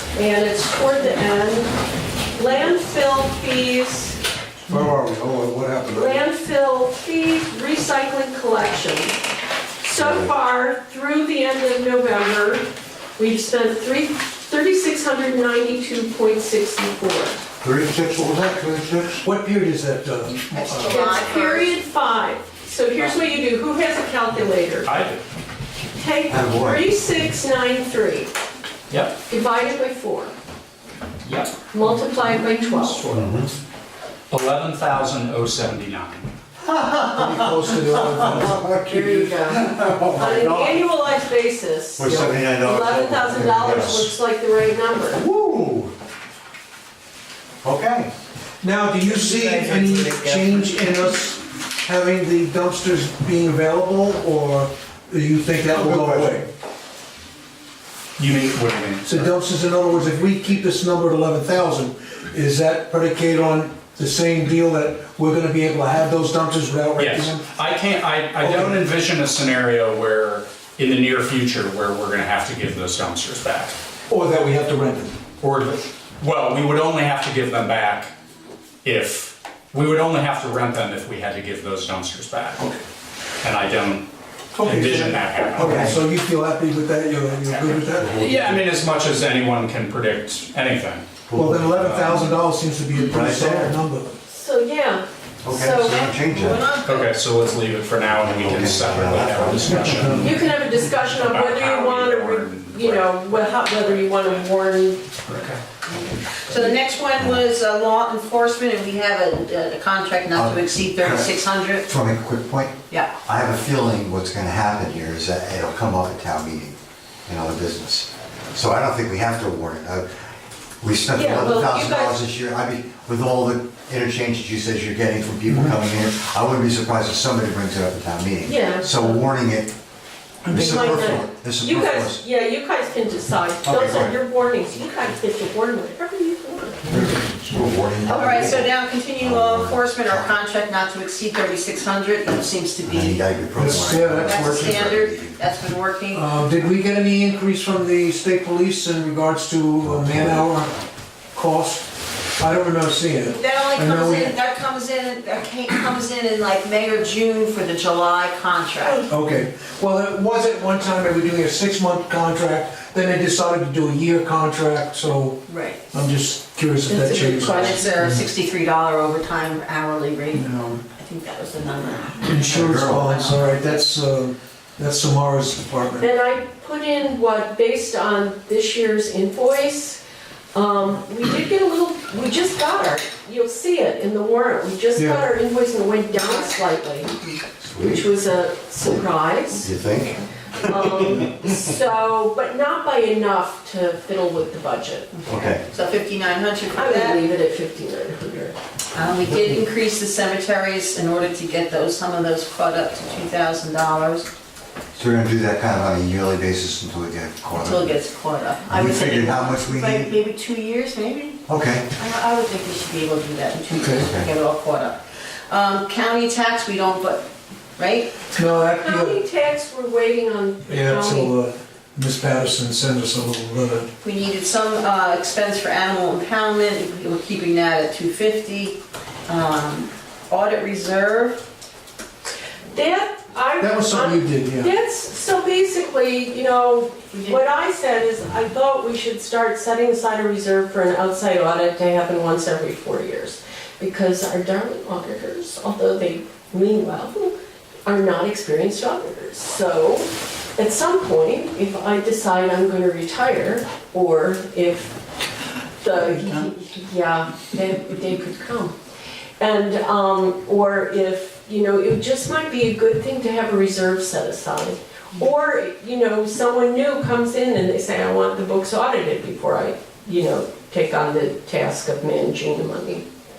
And it's toward the end. Landfill fees, where are we, oh, what happened? landfill fee recycling collection. So far, through the end of November, we've spent three, thirty-six hundred ninety-two point sixty-four. Thirty-six, what was that, thirty-six? What period is that, uh, uh, That's period five. So here's what you do, who has a calculator? I do. Take Oh, boy. three six nine three, Yep, divide it by four, yep. multiply it by twelve. Eleven thousand oh seventy-nine. pretty close to the Uh-huh. other one? There you go. Oh On an annualized basis, With seventy-nine dollars. eleven thousand dollars looks like the right number. Woo! Okay. Now, do you see any change in us having the dumpsters being available, or do you think that will go away? You mean, what do you mean? So dumpsters, in other words, if we keep this number at eleven thousand, is that predicated on the same deal that we're gonna be able to have those dumpsters without renting them? Yes, I can't, I, I don't envision a scenario where, in the near future, where we're gonna have to give those dumpsters back. Or that we have to rent them? Or, the- well, we would only have to give them back if, we would only have to rent them if we had to give those dumpsters back. And I don't Okay, so- envision that happening. Okay, so you feel happy with that, you're, you're good with that? Yeah, I mean, as much as anyone can predict anything. Well, then eleven thousand dollars seems to be a pretty Right there. solid number. So, yeah. Okay, so we don't change We're that. not- Okay, so let's leave it for now and we can Okay. separately have a discussion. You can have a discussion on About whether how you we want warn, to, you know, wh- how- whether you want to warn, So the next one was uh, law enforcement, and we have a, a contract not to exceed thirty-six hundred. Just want to make a quick point. Yeah. I have a feeling what's gonna happen here is that it'll come up at town meeting in other business. So I don't think we have to warn it. Uh, We spent Yeah, well, eleven you thousand dollars guys- this year, I mean, with all the interchange that you said you're getting from people coming here, I wouldn't be surprised if somebody brings it up at town meeting. Yeah. So warning it is They might superfluous. not. It's you superfluous. guys, yeah, you guys can decide. Okay, Those are fine. your warnings, you guys get to warn whatever you want. We're warning. All right, so now continue law enforcement, our contract not to exceed thirty-six hundred, that seems to And you be, gotta be pro That's- yeah, that's that's the working. standard, that's been working. Uh, did we get any increase from the state police in regards to uh, man-hour cost? I don't remember seeing it. That only I know comes we- in, that comes in, that ca- comes in in like May or June for the July contract. Okay, well, it was at one time, they were doing a six-month contract, then they decided to do a year contract, so Right. I'm just curious if that That's a good changed. And it's a sixty-three dollar overtime hourly rate, Um, I think that was the number. Insurance bonds, all right, that's, uh, that's Samara's department. Then I put in what, based on this year's invoice, um, we did get a little, we just got our, you'll see it in the warrant, we just got Yeah. our invoice and it went down slightly, which was a surprise. You think? Um, So, but not by enough to fiddle with the budget. Okay. So fifty-nine hundred for I would that. leave it at fifty-nine hundred. Uh, we did increase the cemeteries in order to get those, some of those caught up to two thousand dollars So we're gonna do that kind of on a yearly basis until we get caught until it up. gets caught up. I You would think- figured how much we Like, need? Maybe two years, maybe? Okay. I I would think we should be able to do that in two Okay. years, get it all caught up. Um, County tax, we don't, but, right? No, that, yeah, County tax, we're waiting on yeah, county. till, uh, Ms. Patterson sends us a little letter. We needed some uh, expense for animal impoundment, we're keeping that at 250. Um, Audit reserve, That, I. That was something you did, yeah. That's, so basically, you know, we What did, I said is, I thought we should start setting aside a reserve for an outside audit to happen once every four years. Because our darling auditors, although they mean well, are not experienced auditors. So at some point, if I decide I'm gonna retire, or if the, yeah, they, they could come. And, um, or if, you know, it just might be a good thing to have a reserve set aside. Or, you know, someone new comes in and they say, I want the books audited before I, you know, take on the task of managing the money,